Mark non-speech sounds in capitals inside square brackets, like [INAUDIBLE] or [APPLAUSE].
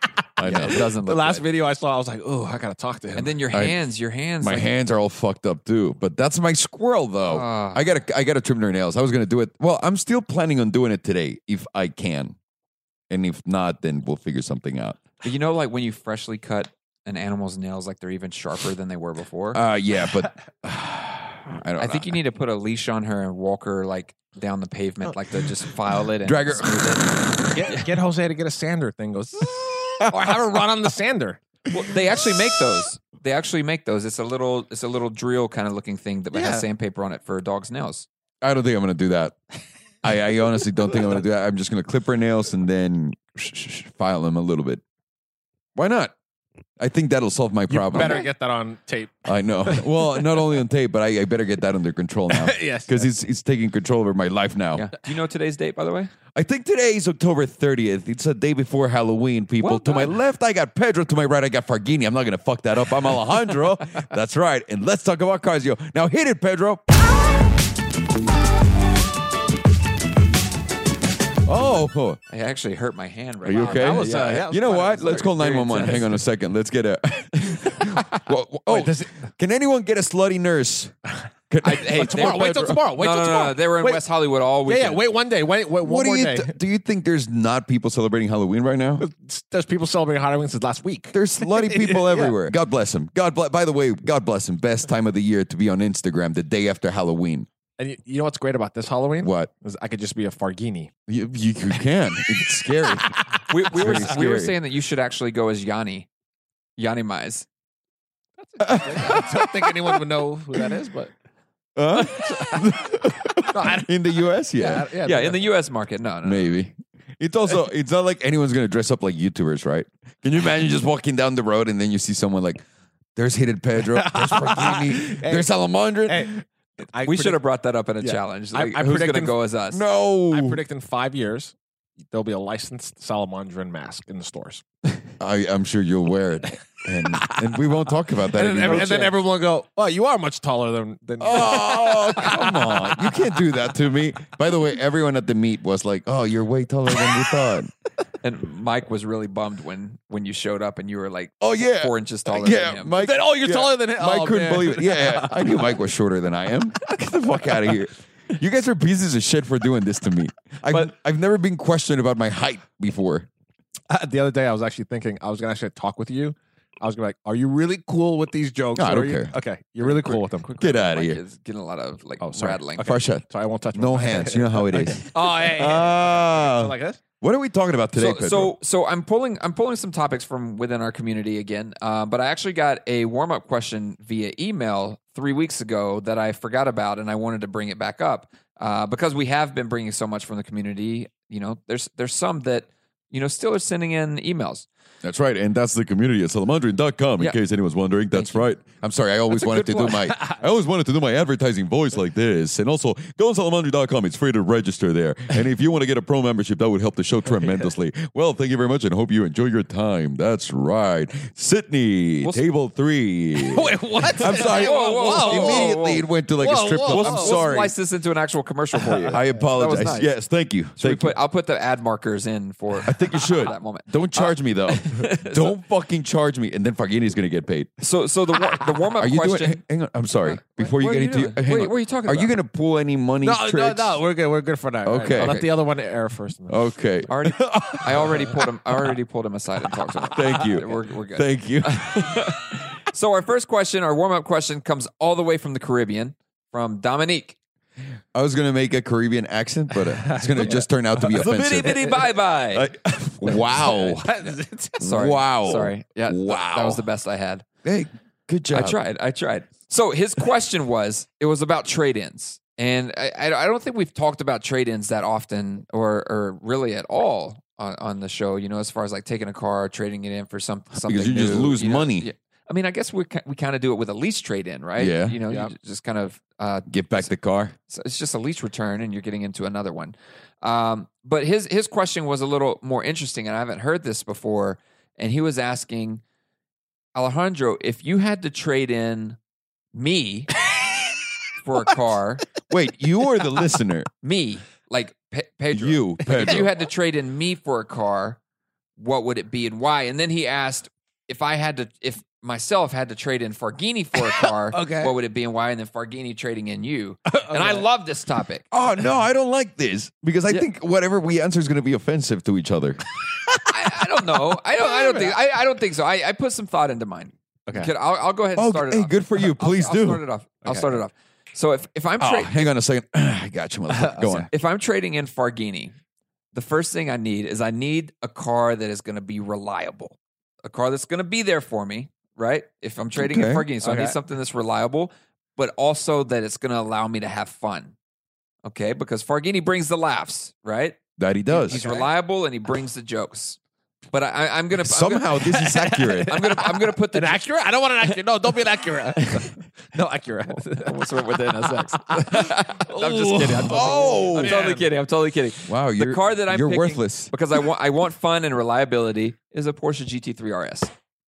I know. it doesn't the look last good. video I saw, I was like, oh, I got to talk to him. And then your I- hands, your hands. my like- hands are all fucked up too. But that's my squirrel though. Ah. I gotta I gotta trim their nails. I was gonna do it. Well, I'm still planning on doing it today if I can. And if not, then we'll figure something out. But you know, like when you freshly cut an animal's nails, like they're even sharper than they were before. Uh yeah, [LAUGHS] but [SIGHS] I don't I think you need to put a leash on her and walk her like down the pavement, like to just file it and drag her smooth get, [LAUGHS] get Jose to get a sander thing. Goes [LAUGHS] or have her run on the sander. it. [LAUGHS] Well, they actually make those. They actually make those. It's a little, it's a little drill kind of looking thing that Yeah. has sandpaper on it for a dog's nails. [SIGHS] I don't think I'm gonna do [LAUGHS] that. I, I honestly don't think I'm gonna do that. I'm just gonna clip her nails and then sh- sh- sh- file them a little bit. Why not? I think that'll solve my You problem. better get that on tape. I [LAUGHS] know. Well, not only on tape, but I, I better get that under control now yes, because it's it's taking control over my life now. Yeah. Do you know today's date, by the way? I think today is October 30th. It's a day before Halloween, people. Well to my done. left, I got Pedro. To my right, I got Fargini. I'm not going to fuck that up. I'm [LAUGHS] Alejandro. That's right. And let's talk about cars, yo. Now hit it, Pedro. Ah! Oh, oh. I actually hurt my hand right are you now. okay? that was, uh, that was you know quite- what? Let's call 911. Hang on a second. [LAUGHS] Let's get a. [LAUGHS] Well, well, oh, Wait, does it- can anyone get a slutty nurse? Can- [LAUGHS] hey, tomorrow. Wait till Pedro. tomorrow. Wait no, till no, no, tomorrow. no. They were in Wait. West Hollywood all Yeah, weekend. yeah. Wait one day. Wait, wait one What do more you day. th- do? You think there's not people celebrating Halloween [LAUGHS] right now? There's people celebrating Halloween since last week. There's slutty [LAUGHS] people Yeah. everywhere. God bless him. God bless. By the way, God bless him. Best time of the year to be on Instagram the day after Halloween. And you, you know what's great about this Halloween? What? Is I could just be a [LAUGHS] Fargini. You, you, you can. It's [LAUGHS] scary. we, we, were, It's very we were scary. saying that you should actually go as Yanni, Yanni Mize. I don't think anyone would know who that is, but Huh? [LAUGHS] No, I- [LAUGHS] in the U.S., yeah, yeah, Yeah, in the U.S. market. No, no, no. maybe. [LAUGHS] It's also. It's not like anyone's gonna dress up like YouTubers, right? Can you imagine just walking down the road and then you see someone like, "There's Hidden Pedro. There's Franchini. [LAUGHS] Hey. there's Salamandra." [LAUGHS] Hey, I we predict- should have brought that up in a Yeah. challenge. I- Like, I who's going to predicted- go as us? No, I predict in five years there'll be a licensed salamandrin mask in the stores, I, am sure you'll wear it, and, and we won't talk about that. and, then, anymore. every- and then everyone will go, "Oh, you are much taller than than." [LAUGHS] Oh, come on. You can't do that to me. By the way, everyone at the meet was like, oh, you're way taller than [LAUGHS] we thought. And Mike was really bummed when when you showed up and you were like Oh, yeah. four inches taller than Yeah, him. Mike. Then, oh, you're yeah. taller [LAUGHS] than him. Mike Oh, couldn't man. believe it. [LAUGHS] Yeah, yeah. I knew Mike was shorter than I am. Get the fuck out of here. You guys are pieces of shit for doing this to me. I've, But- I've never been questioned about my height before. Uh, [LAUGHS] the other day, I was actually thinking I was gonna actually talk with you. I was gonna be like, "Are you really cool with these jokes?" No, I or don't are you- care. Okay, you're really cool with them. Quick Get review, outta Mike here. is getting a lot of like Oh, sorry. rattling. Okay. Farshad, So I won't touch. no my- hands. [LAUGHS] You know [LAUGHS] how it is. Oh, hey, hey. Ah. like this. what are we talking about today, so, Pedro? so so I'm pulling I'm pulling some topics from within our community again. Uh, but I actually got a warm up question via email three weeks ago that I forgot about, and I wanted to bring it back up uh, because we have been bringing so much from the community. You know, there's there's some that you know still are sending in emails. That's right. And that's the community at salamandrian.com in Yeah. case anyone's wondering. That's right. I'm sorry. I always That's a wanted to good do my [LAUGHS] I always wanted to do my advertising voice like this. And also go on salamandrian.com. It's free to register there. And if you want to get a pro membership, that would help [LAUGHS] the show tremendously. Well, thank you very much and hope you enjoy your time. That's right. Sydney, What's- table [LAUGHS] three. Wait, what? I'm sorry. Whoa, whoa, whoa, whoa, Immediately whoa. it went to like Whoa, a strip whoa, club. whoa. I'm We'll sorry. We'll slice this into an actual commercial for [LAUGHS] you. I apologize. nice. Yes, thank you. Should we Thank you. put? I'll put the ad markers in for. I think you should. that moment. Uh, Don't charge me though. Don't fucking charge me. And then Farghini's gonna get paid. [LAUGHS] So, so the war- the warm up Are you [LAUGHS] question. doing? Hang on, I'm sorry. Before you what get are you into, doing? hang What- on. what are you talking Are you about? gonna pull any money No, no, tricks? no. We're good. We're good for now. Okay. I'll Okay. Oh. let the other one air first. and then- Okay. I already, I already pulled him. I already pulled him aside and talked to him. [LAUGHS] Thank you. We're, we're good. Thank [LAUGHS] you. so our first question, our warm up question, comes all the way from the Caribbean, from Dominique. I was gonna make a Caribbean accent, but uh, it's gonna just turn out to [LAUGHS] be Bitty offensive. [LAUGHS] bitty bye bye. I- wow. Sorry. Wow. Sorry. Yeah. th- Wow. that was the best I had. [LAUGHS] Hey, good job. I tried. I tried. So his question was, it was about trade ins, and I, I I don't think we've talked about trade ins that often, or or really at all on, on the show. You know, as far as like taking a car, trading it in for some something. you just new, lose you know? money. Yeah. I mean, I guess we ki- we kind of do it with a lease trade in, right? Yeah. You know, Yeah. you just kind of uh, Get back the car. so it's just a lease return and you're getting into another one. Um, but his his question was a little more interesting, and I haven't heard this before. And he was asking [LAUGHS] Alejandro if you had to trade in me for a car. Wait, you are the listener. Me, like Pe- [LAUGHS] Pedro. You, If [LAUGHS] you Pedro. had to trade in me for a car, what would it be and why? And then he asked if I had to, if myself had to trade in Fargini for a car, [LAUGHS] Okay. [LAUGHS] what would it be and why? And then Fargini trading in you. And I love this topic. Oh no, I don't like this because I Yeah. think whatever we answer is going to be offensive to each other. I, I don't know. I don't. I don't think. I, I don't think so. I, I put some thought into mine. Okay. Could- I'll, I'll go ahead and Oh, start it. hey, off. good for you. I'll- Please I'll do. start it off. I'll Okay. start it off. So if if I'm Oh, tra- hang on a second. [CLEARS THROAT] I got you, [LAUGHS] motherfucker. Go on. if I'm trading in Fargini, the first thing I need is I need a car that is going to be reliable, a car that's going to be there for me, right? If I'm trading in Okay. Fargini, so I need Okay. something that's reliable, but also that it's going to allow me to have fun. Okay, because Fargini brings the laughs, right? That he does. He's reliable and he brings the jokes. But I, I, I'm gonna Somehow this [LAUGHS] is accurate. I'm gonna, I'm gonna I'm gonna put the An Acura? I don't want an Acura. No, don't be an Acura. [LAUGHS] no Acura. almost went with the NSX. [LAUGHS] I'm just Ooh. kidding. I'm totally, Oh, I'm totally man. kidding. I'm totally kidding. wow, The you're, car that I'm you're picking- worthless. because I want I want fun and reliability is a Porsche GT3 RS.